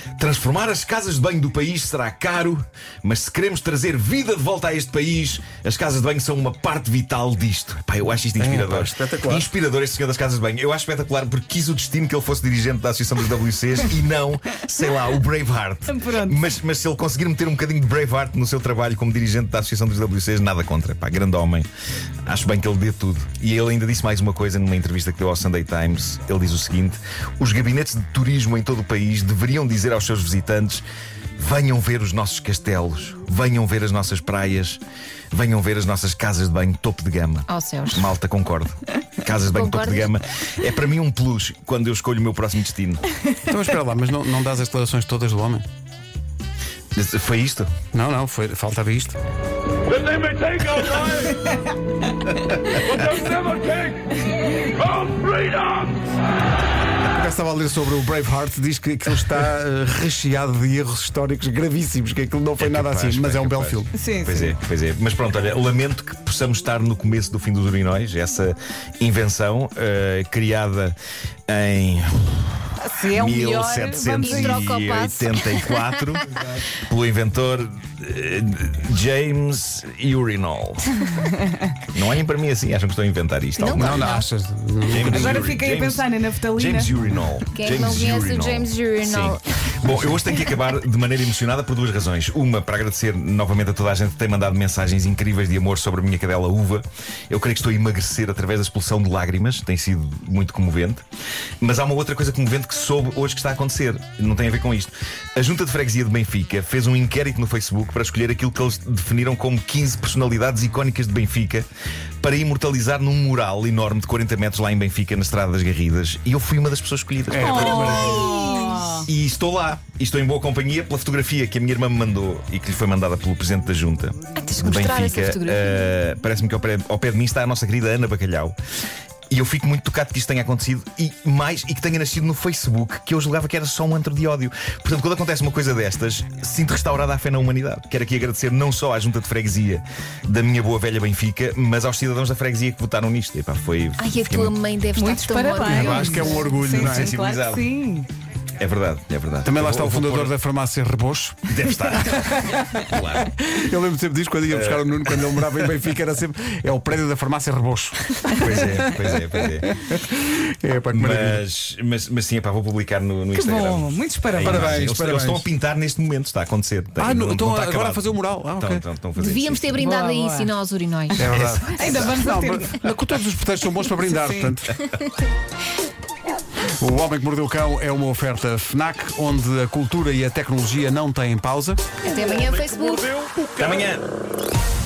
transformar as casas de banho do país será caro, mas se queremos trazer vida de volta a este país, as casas de banho são uma parte vital disto. Pá, eu acho isto inspirador. pá, espetacular. Inspirador este senhor das casas de banho. Eu acho espetacular porque quis o destino que ele fosse dirigente da Associação dos WCs e não, sei lá, o Braveheart. Pronto. Mas, mas se ele conseguir meter um bocadinho de Braveheart no seu trabalho como dirigente da Associação dos WCs, nada contra. Pá, grande homem. Acho bem que ele dê tudo. E ele ainda disse mais uma coisa numa entrevista que deu ao Sunday Times. Ele diz o seguinte: os gabinetes de turismo em todo o país deveriam dizer aos seus visitantes: venham ver os nossos castelos, venham ver as nossas praias, venham ver as nossas casas de banho topo de gama. Aos céus. Malta, concordo. Casas de banho topo de Concordas? gama é para mim um plus quando eu escolho o meu próximo destino. Então mas espera lá, mas não, não dás as declarações todas do homem? Foi isto? Não, não, foi, faltava isto. That they may take our lives, but they'll never take our freedom. Já estava a ler sobre o Braveheart, diz que aquilo está eh, recheado de erros históricos gravíssimos, que aquilo não foi É nada capaz, assim, mas é, um belo capaz. filme. Sim, Pois sim. é, pois é. Mas pronto, olha, lamento que possamos estar no começo do fim dos urinóis, essa invenção eh, criada em Se é o melhor, vamos aí. e- troca o passo. 1784 pelo inventor eh, James Urinol. Não olhem para mim assim, acham que estou a inventar isto. Não, Alguma- Não, não achas? James Agora Uri- fiquei a pensar na naftalina. James Urinol. Quem é que James não conhece o James Urinol? Sim. Bom, eu hoje tenho que acabar de maneira emocionada por duas razões. Uma, para agradecer novamente a toda a gente que tem mandado mensagens incríveis de amor sobre a minha cadela uva. Eu creio que estou a emagrecer através da expulsão de lágrimas, tem sido muito comovente. Mas há uma outra coisa comovente que soube hoje que está a acontecer. Não tem a ver com isto. A Junta de Freguesia de Benfica fez um inquérito no Facebook para escolher aquilo que eles definiram como 15 personalidades icónicas de Benfica para imortalizar num mural enorme de 40 metros lá em Benfica, na Estrada das Garridas. E eu fui uma das pessoas escolhidas. Oh. E estou lá, e estou em boa companhia pela fotografia que a minha irmã me mandou e que lhe foi mandada pelo presidente da junta. Ah, tens que de mostrar essa Benfica. fotografia. Eh, Parece-me que ao pé, ao pé de mim está a nossa querida Ana Bacalhau. E eu fico muito tocado que isto tenha acontecido e mais, e que tenha nascido no Facebook, que eu julgava que era só um antro de ódio. Portanto, quando acontece uma coisa destas, sinto restaurada a fé na humanidade. Quero aqui agradecer não só à junta de freguesia da minha boa velha Benfica, mas aos cidadãos da freguesia que votaram nisto. Epá, foi. Ai, a fiquei tua muito- mãe deve Muitos estar tão parabéns. Eu orgulhosa. acho que é um orgulho, sim, não é? Sim, claro que sim. É verdade, é verdade. Também lá Eu está o vou- vou fundador pôr- da farmácia Rebocho. Deve estar. claro. Eu lembro sempre disso quando ia buscar o Nuno, quando ele morava em Benfica, era sempre. É o prédio da farmácia Rebocho. Pois é, pois é, pois é. É, pá, que maravilha. Mas, mas, mas sim, epá, vou publicar no, no é Que Instagram. bom, muitos Aí, parabéns. Parabéns, eles- eles, parabéns. estão a pintar neste momento, está a acontecer. Tem- Ah, não- estão agora está acabado. Então, a fazer o mural? Ah, Estão- ok. estão- estão a fazer, Devíamos sim. ter brindado Boa, aí boa. sim aos urinóis. É verdade. Ainda vamos a Não, ter. mas- mas todos os pretextos são bons para brindar, Sim, sim. portanto. O Homem que Mordeu o Cão é uma oferta FNAC, onde a cultura e a tecnologia não têm pausa. Até amanhã, Facebook. Mordeu o cão. Até amanhã.